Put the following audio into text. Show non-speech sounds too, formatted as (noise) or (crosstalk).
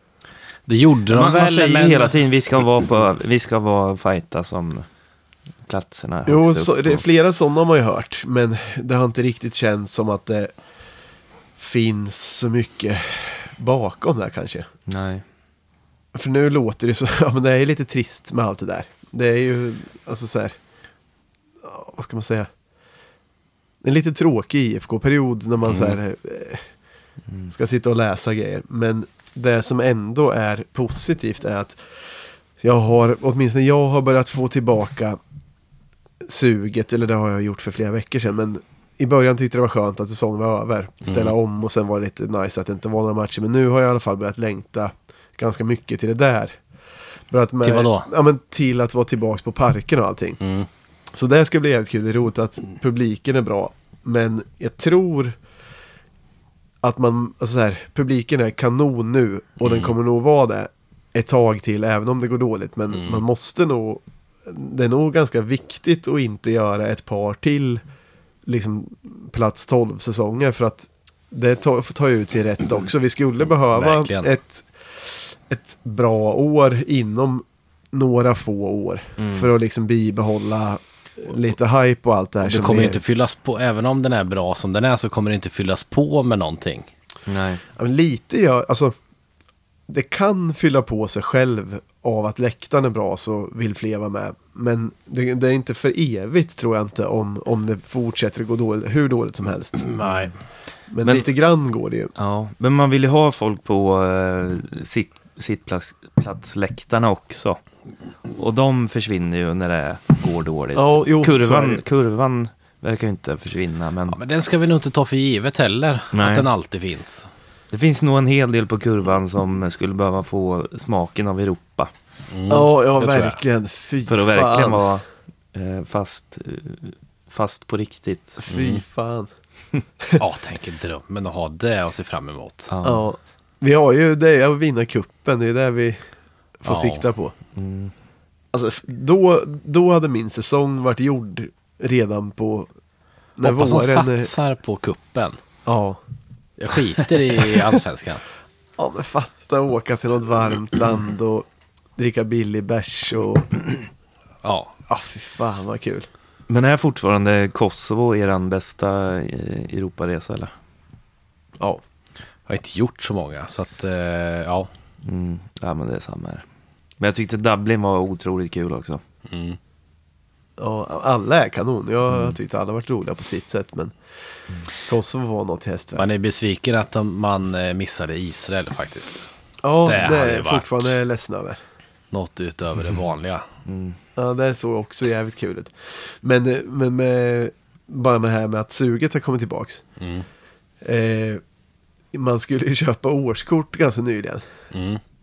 det gjorde de Man, man väl, säger ju men... hela tiden vi ska vara (clears throat) på, vi ska vara fighta som platserna. jo, högst så, upp. det, flera sådana har man ju hört. Men det har inte riktigt känts som att det finns så mycket bakom där kanske. Nej. För nu låter det så... (laughs) Ja, men det är lite trist med allt det där. Det är ju, alltså så här... ja, Vad ska man säga? En lite tråkig IFK-period när man så här... eh, Ska sitta och läsa grejer. Men det som ändå är positivt är att jag har, åtminstone jag har börjat få tillbaka suget, eller det har jag gjort för flera veckor sedan, men i början tyckte det var skönt att säsongen var över. Ställa om och sen var det lite nice att det inte var några matcher. Men nu har jag i alla fall börjat längta ganska mycket till det där. Börjat med, Till vadå? Ja, men till att vara tillbaka på parken och allting. Mm. Så det ska bli jävligt kul. Det är roligt att publiken är bra. Men jag tror att man, alltså så här, publiken är kanon nu och den kommer nog vara det ett tag till även om det går dåligt. Men man måste nog, det är nog ganska viktigt att inte göra ett par till liksom plats 12 säsonger för att det tar, tar ju ut sin rätt också. Vi skulle behöva Verkligen. ett, ett bra år inom några få år för att liksom bibehålla lite hype och allt det här. Det som kommer vi- ju inte fyllas på, även om den är bra som den är så kommer det inte fyllas på med någonting. Nej. Ja, men lite gör, alltså det kan fylla på sig själv av att läktaren är bra så vill fler vara med. Men det, det är inte för evigt tror jag inte om, om det fortsätter att gå dåligt, hur dåligt som helst. Nej. Men, Men- lite grann går det ju. Ja, men man vill ju ha folk på eh, sitt, sittplatsläktarna också. Och de försvinner ju när det går dåligt. Ja, jo, så är det kurvan, ju. kurvan verkar ju inte försvinna, men Ja, men den ska vi nog inte ta för givet heller, Nej. att den alltid finns. det finns nog en hel del på kurvan som skulle behöva få smaken av Europa. Mm. ja, ja det tror jag. verkligen. Fy För att fan. verkligen vara eh, fast, eh, fast på riktigt. Fy fan. Ja, tänk en dröm, men att ha det att se fram emot. Ja. Ja. Vi har ju det att vinna kuppen, det är det vi får Ja. sikta på. Mm. Alltså, f- då, då hade min säsong varit gjord redan på... När Hoppas de våren... satsar på kuppen. Ja. Jag skiter i allsvenskan. Ja men fatta att åka till något varmt land och dricka billig bärs och... Ja, Ja fy fan vad kul. Men är fortfarande Kosovo er bästa eh, Europaresa eller? Ja. jag har inte gjort så många, så att eh, ja. Mm. Ja men det är samma här. Men jag tyckte Dublin var otroligt kul också. Mm. ja alla är kanon. Jag tyckte alla varit roliga på sitt sätt men... Mm. Kosovo var något till hästväg. Man är besviken att de- man eh, missade Israel faktiskt. Ja det det, hade är varit. jag fortfarande ledsen över. Något utöver det vanliga. Ja det såg också jävligt kul ut. Men, eh, men med, bara med det här med att suget har kommit tillbaks. Mm. Eh, man skulle ju köpa årskort ganska nyligen. Mm.